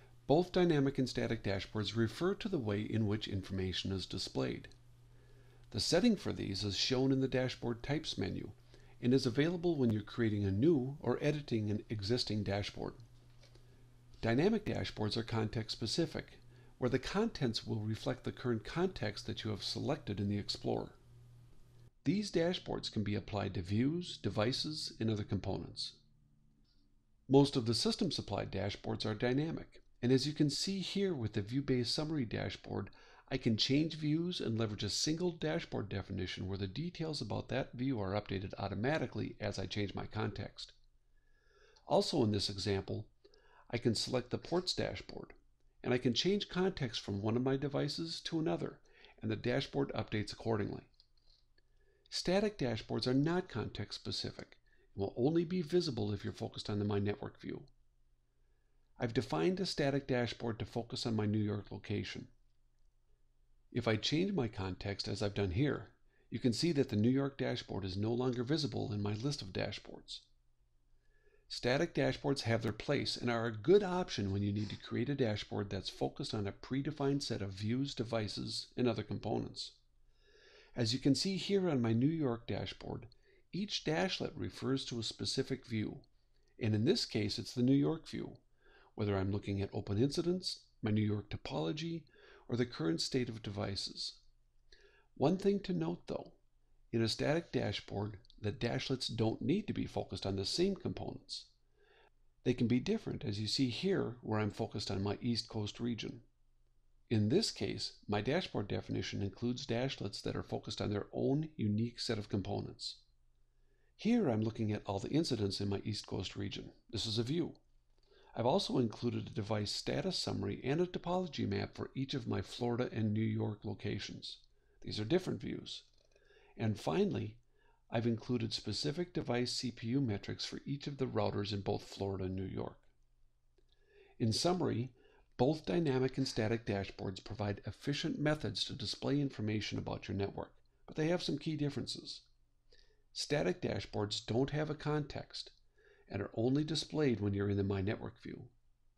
Both dynamic and static dashboards refer to the way in which information is displayed. The setting for these is shown in the Dashboard Types menu and is available when you're creating a new or editing an existing dashboard. Dynamic dashboards are context specific, where the contents will reflect the current context that you have selected in the Explorer. These dashboards can be applied to views, devices, and other components. Most of the system supplied dashboards are dynamic, and as you can see here with the view-based summary dashboard, I can change views and leverage a single dashboard definition where the details about that view are updated automatically as I change my context. Also in this example, I can select the ports dashboard, and I can change context from one of my devices to another, and the dashboard updates accordingly. Static dashboards are not context specific and will only be visible if you're focused on the My Network view. I've defined a static dashboard to focus on my New York location. If I change my context as I've done here, you can see that the New York dashboard is no longer visible in my list of dashboards. Static dashboards have their place and are a good option when you need to create a dashboard that's focused on a predefined set of views, devices, and other components. As you can see here on my New York dashboard, each dashlet refers to a specific view, and in this case it's the New York view, whether I'm looking at open incidents, my New York topology, or the current state of devices. One thing to note though, in a static dashboard, the dashlets don't need to be focused on the same components. They can be different as you see here where I'm focused on my East Coast region. In this case, my dashboard definition includes dashlets that are focused on their own unique set of components. Here I'm looking at all the incidents in my East Coast region. This is a view. I've also included a device status summary and a topology map for each of my Florida and New York locations. These are different views. And finally, I've included specific device CPU metrics for each of the routers in both Florida and New York. In summary, both dynamic and static dashboards provide efficient methods to display information about your network, but they have some key differences. Static dashboards don't have a context and are only displayed when you're in the My Network view.